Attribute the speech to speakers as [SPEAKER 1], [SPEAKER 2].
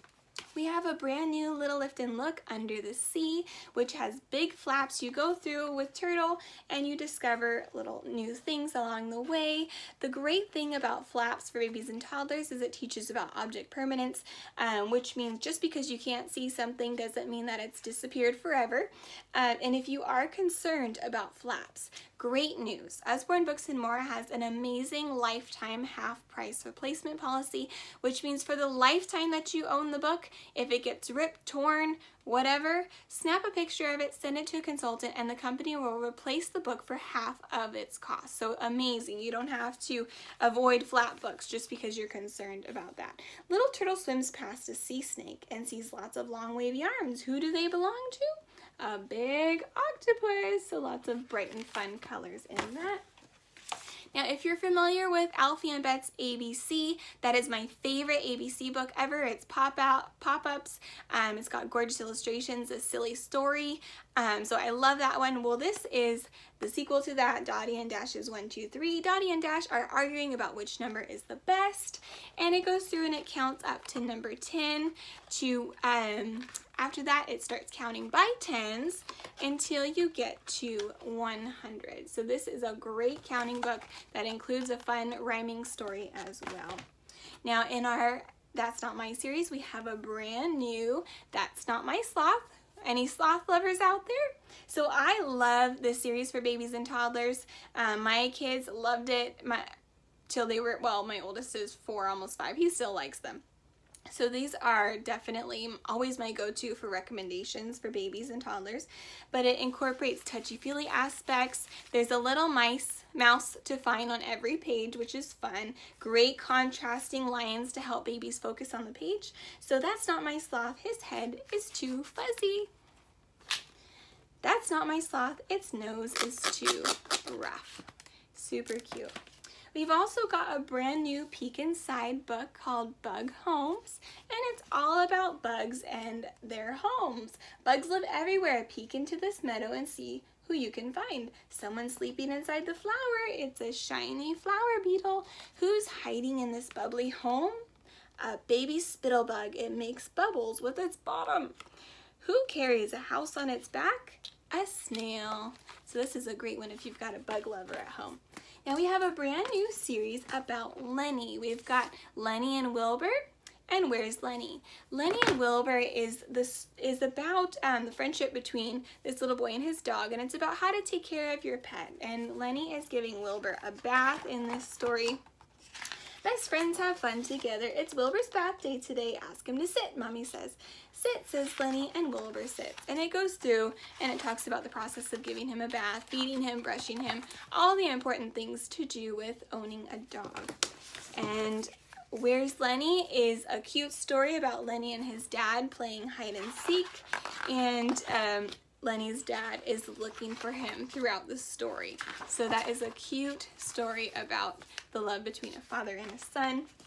[SPEAKER 1] We have a brand new Little Lift and Look Under the Sea, which has big flaps you go through with Turtle and you discover little new things along the way. The great thing about flaps for babies and toddlers is it teaches about object permanence, um, which means just because you can't see something doesn't mean that it's disappeared forever. Uh, and if you are concerned about flaps, Great news! Usborne Books and More has an amazing lifetime half price replacement policy, which means for the lifetime that you own the book, if it gets ripped, torn, whatever, snap a picture of it, send it to a consultant, and the company will replace the book for half of its cost. So amazing. You don't have to avoid flat books just because you're concerned about that. Little turtle swims past a sea snake and sees lots of long wavy arms. Who do they belong to? a big octopus. So lots of bright and fun colors in that. Now, if you're familiar with Alfie and Bet's ABC, that is my favorite ABC book ever. It's pop-out, pop-ups. Um, it's got gorgeous illustrations, a silly story. Um, so I love that one. Well, this is the sequel to that. Dottie and Dash is one, two, three. Dottie and Dash are arguing about which number is the best. And it goes through and it counts up to number 10 to um, after that, it starts counting by tens until you get to 100. So this is a great counting book that includes a fun rhyming story as well. Now in our That's Not My series, we have a brand new That's Not My Sloth. Any sloth lovers out there? So I love this series for babies and toddlers. Um, my kids loved it my, till they were, well, my oldest is four, almost five. He still likes them. So these are definitely always my go-to for recommendations for babies and toddlers, but it incorporates touchy-feely aspects. There's a little mice mouse to find on every page, which is fun. Great contrasting lines to help babies focus on the page. So that's not my sloth. His head is too fuzzy. That's not my sloth. Its nose is too rough. Super cute. We've also got a brand new Peek Inside book called Bug Homes, and it's all about bugs and their homes. Bugs live everywhere. Peek into this meadow and see who you can find. Someone sleeping inside the flower. It's a shiny flower beetle. Who's hiding in this bubbly home? A baby spittlebug. It makes bubbles with its bottom. Who carries a house on its back? A snail. So this is a great one if you've got a bug lover at home. Now we have a brand new series about Lenny. We've got Lenny and Wilbur. And where's Lenny? Lenny and Wilbur is this is about um, the friendship between this little boy and his dog, and it's about how to take care of your pet. And Lenny is giving Wilbur a bath in this story. Best friends have fun together. It's Wilbur's bath day today. Ask him to sit, Mommy says. Sit, says Lenny, and Wilbur sits. And it goes through and it talks about the process of giving him a bath, feeding him, brushing him, all the important things to do with owning a dog. And Where's Lenny is a cute story about Lenny and his dad playing hide and seek. And um, Lenny's dad is looking for him throughout the story. So that is a cute story about the love between a father and a son.